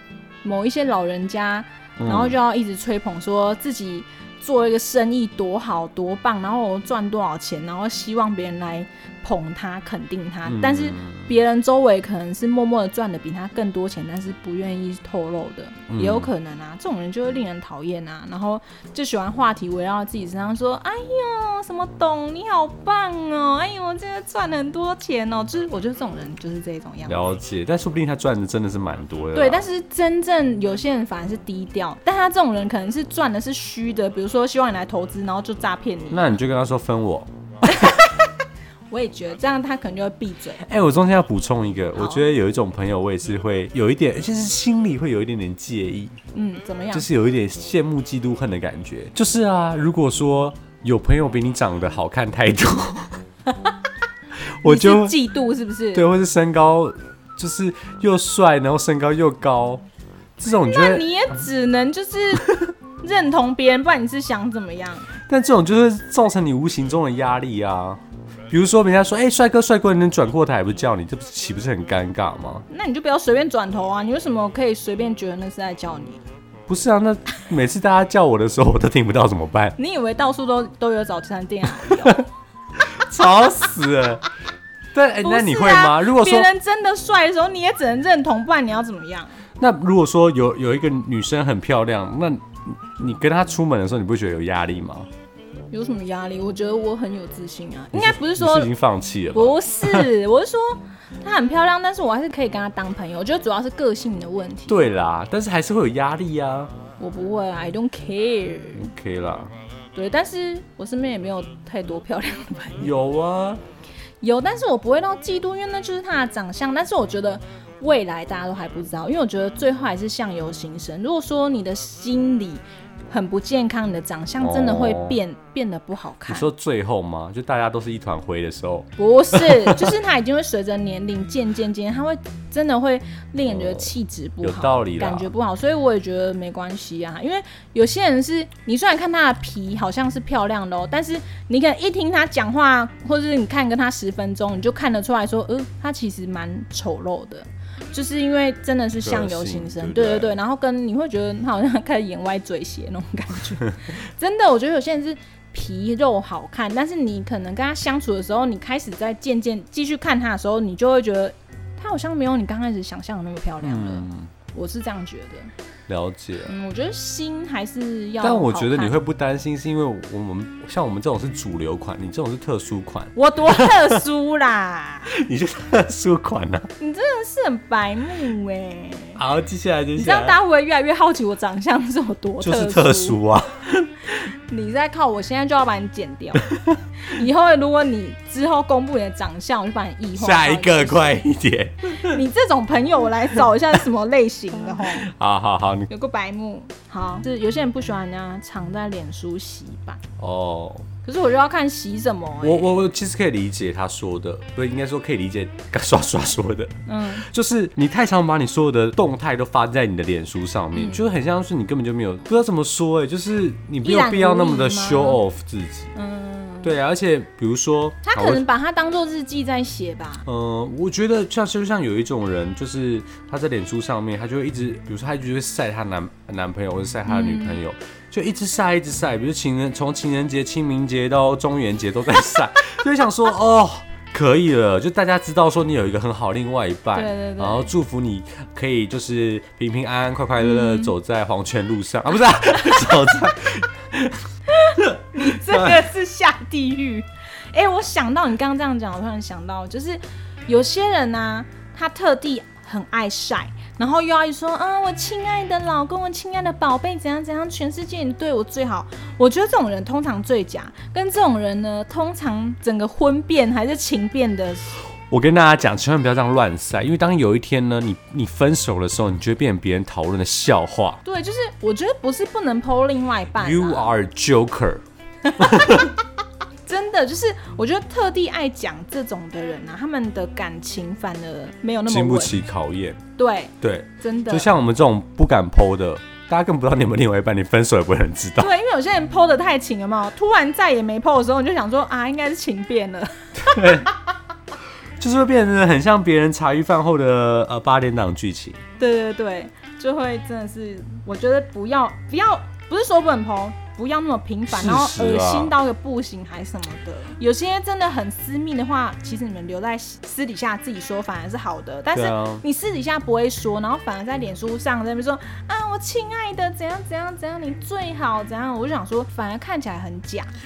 某一些老人家，嗯然后就要一直吹捧说自己做一个生意多好多棒，然后我赚多少钱，然后希望别人来捧他、肯定他，嗯但是。别人周围可能是默默的赚的比他更多钱，但是不愿意透露的，嗯也有可能啊。这种人就会令人讨厌啊，然后就喜欢话题围绕自己身上，说：“哎呦，什么董你好棒哦，哎呦，这个赚了很多钱哦。”就是我觉得这种人就是这种样子。了解，但说不定他赚的真的是蛮多的啦。对，但是真正有些人反而是低调，但他这种人可能是赚的是虚的，比如说希望你来投资，然后就诈骗你。那你就跟他说分我。我也觉得这样，他可能就会闭嘴。哎、我中间要补充一个，好啊我觉得有一种朋友，我也是会有一点，就是心里会有一点点介意，嗯，怎么样？就是有一点羡慕、嫉妒、恨的感觉。就是啊，如果说有朋友比你长得好 看太多，我你是就嫉妒是不是？对，或是身高就是又帅，然后身高又高，这种你觉那得？你也只能就是认同别人，不然你是想怎么样？但这种就是造成你无形中的压力啊。比如说，人家说：“哎、帅哥，帅哥！”你转过台不叫你，这不是岂不是很尴尬吗？那你就不要随便转头啊！你为什么可以随便觉得那是在叫你？不是啊，那每次大家叫我的时候，我都听不到怎么 办？你以为到处都都有早餐店啊？吵死了！但、哎，不 那是你会吗？啊如果说别人真的帅的时候，你也只能认同，不然你要怎么样？那如果说有有一个女生很漂亮，那你你跟她出门的时候，你不会觉得有压力吗？有什么压力？我觉得我很有自信啊。应你该不是你说已经放弃了吧？不是，我是说她很漂亮，但是我还是可以跟她当朋友。我觉得主要是个性的问题。对啦，但是还是会有压力啊。我不会啊，I don't care。 OK 啦，对，但是我身边也没有太多漂亮的朋友。有啊，有，但是我不会到嫉妒，因为那就是她的长相。但是我觉得未来大家都还不知道，因为我觉得最后还是相由心生。如果说你的心理很不健康，你的长相真的会哦变、变得不好你看。说最后吗？就大家都是一团灰的时候，不是， 就是它已经会随着年龄渐渐渐，它会真的会令人觉得气质不好，有道理啦感觉不好，所以我也觉得没关系啊。因为有些人是你虽然看他的皮好像是漂亮的哦，但是你可能一听他讲话，或者是你看跟他十分钟，你就看得出来说，呃，他其实蛮丑陋的。就是因为真的是相由心生，嗯个性对对不对对对，然后跟你会觉得他好像开始眼歪嘴斜那种感觉， 真的，我觉得有些人是皮肉好看，但是你可能跟他相处的时候，你开始在渐渐继续看他的时候，你就会觉得他好像没有你刚开始想象的那么漂亮了。嗯，我是这样觉得，了解。嗯，我觉得心还是要。但我觉得你会，不担心，是因为我们像我们这种是主流款，你这种是特殊 款，我多特殊啦，你是特殊款啊呢、你真的是很白目哎、 好，接下来接你这样下大来家会不会越来越好奇我长相是有多啊就是特殊啊，你在靠我，现在就要把你剪 掉。以后如果你之后公布你的长相，我就把你异化。下一个，快一点。你这种朋友我来找一下是什么类型的吼。好好好，你有个白目，好，是有些人不喜欢人家藏在脸书洗版，哦。可是我就要看洗什么、欸。我我我其实可以理解他说的，不是应该说可以理解刚刷刷说的，嗯，就是你太常把你所有的动态都发在你的脸书上嗯面，就是很像是你根本就没有不知道怎么说哎、就是你没一览有无必要那么的遗吗 show off 自己，嗯，对啊，而且比如说他好可我能把它当做日记在写吧。嗯，我觉得像就像有一种人，就是他在脸书上面，他就会一直，比如说他就会晒他男男朋友或者晒他的女朋友，嗯就一直晒一直晒，比如情人从情人节、清明节到中元节都在 晒，就会想说哦。可以了，就大家知道说你有一个很好另外一半，对对对然后祝福你可以就是平平安安、快快乐乐地走在黄泉路上、啊，不是、 啊、走在这 个是下地狱。哎、我想到你刚刚这样讲，我突然想到，就是有些人呢、他特地很爱晒，然后又要一说，啊，我亲爱的老公，我亲爱的宝贝，怎样怎样，全世界你对我最好。我觉得这种人通常最假，跟这种人呢，通常整个婚变还是情变的我跟大家讲，千万不要这样乱晒，因为当有一天呢，你你分手的时候，你就会变成别人讨论的笑话。对，就是我觉得不是不能剖另外一半、啊 You are a joker。真的就是我觉得特地爱讲这种的人啊，他们的感情反而没有那么经不稳，起考验。对，对，真的。就像我们这种不敢剖的，大家更不知道你们另外一半，你分手也不会有人知 道。对，因为有些人剖的太勤了嘛，突然再也没剖的时候，你就想说啊，应该是情变了。就是会变得很像别人茶余饭后的呃八点档剧情。对对对，就会真的是，我觉得不要不要，不是说不能剖，不要那么频繁，事然后实恶啊心到一个不行还什么的。有些真的很私密的话，其实你们留在私底下自己说反而是好的，但是对啊你私底下不会说，然后反而在脸书上在那边说啊，我亲爱的，怎样怎样怎样，你最好怎样，我就想说，反而看起来很假。